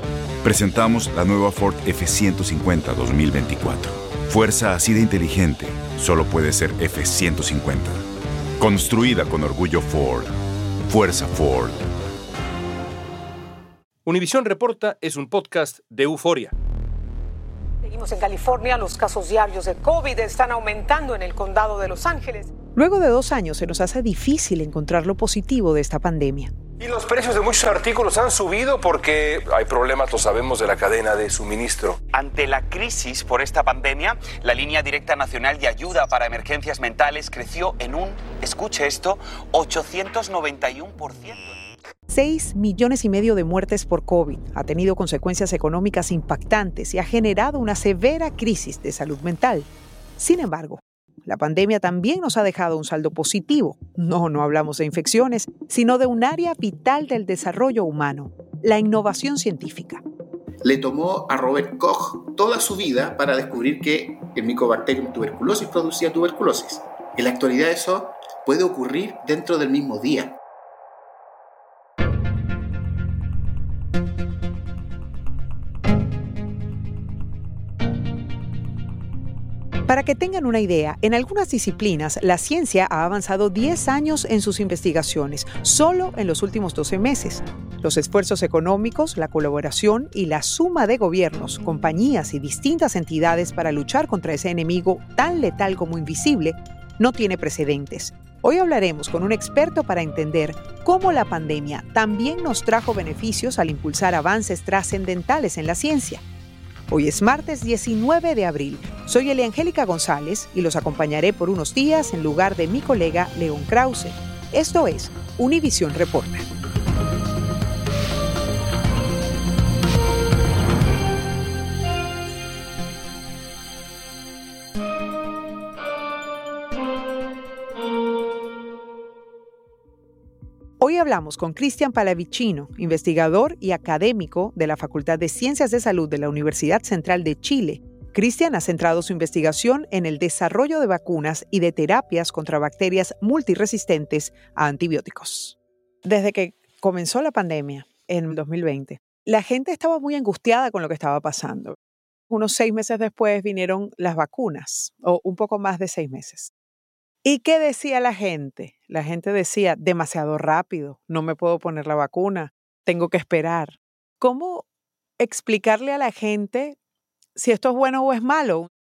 Presentamos la nueva Ford F150 2024. Fuerza así de inteligente solo puede ser F150. Construida con orgullo Ford. Fuerza Ford. Univisión Reporta es un podcast de euforia. Seguimos en California. Los casos diarios de COVID están aumentando en el condado de Los Ángeles. Luego de dos años se nos hace difícil encontrar lo positivo de esta pandemia. Y los precios de muchos artículos han subido porque hay problemas, lo sabemos, de la cadena de suministro. Ante la crisis por esta pandemia, la línea directa nacional de ayuda para emergencias mentales creció en un, escuche esto, 891%. 6 millones y medio de muertes por COVID, ha tenido consecuencias económicas impactantes y ha generado una severa crisis de salud mental. Sin embargo, la pandemia también nos ha dejado un saldo positivo. No, no hablamos de infecciones, sino de un área vital del desarrollo humano, la innovación científica. Le tomó a Robert Koch toda su vida para descubrir que el Mycobacterium tuberculosis producía tuberculosis. En la actualidad eso puede ocurrir dentro del mismo día. Para que tengan una idea, en algunas disciplinas la ciencia ha avanzado 10 años en sus investigaciones, solo en los últimos 12 meses. Los esfuerzos económicos, la colaboración y la suma de gobiernos, compañías y distintas entidades para luchar contra ese enemigo tan letal como invisible no tiene precedentes. Hoy hablaremos con un experto para entender cómo la pandemia también nos trajo beneficios al impulsar avances trascendentales en la ciencia. Hoy es martes 19 de abril. Soy Eliangélica González y los acompañaré por unos días en lugar de mi colega León Krause. Esto es Univisión Reporta. Hablamos con Cristian Palavicino, investigador y académico de la Facultad de Ciencias de Salud de la Universidad Central de Chile. Cristian ha centrado su investigación en el desarrollo de vacunas y de terapias contra bacterias multiresistentes a antibióticos. Desde que comenzó la pandemia en 2020, la gente estaba muy angustiada con lo que estaba pasando. Unos seis meses después vinieron las vacunas, o un poco más de seis meses. ¿Y qué decía la gente? La gente decía, demasiado rápido, no me puedo poner la vacuna, tengo que esperar. ¿Cómo explicarle a la gente si esto es bueno o es malo?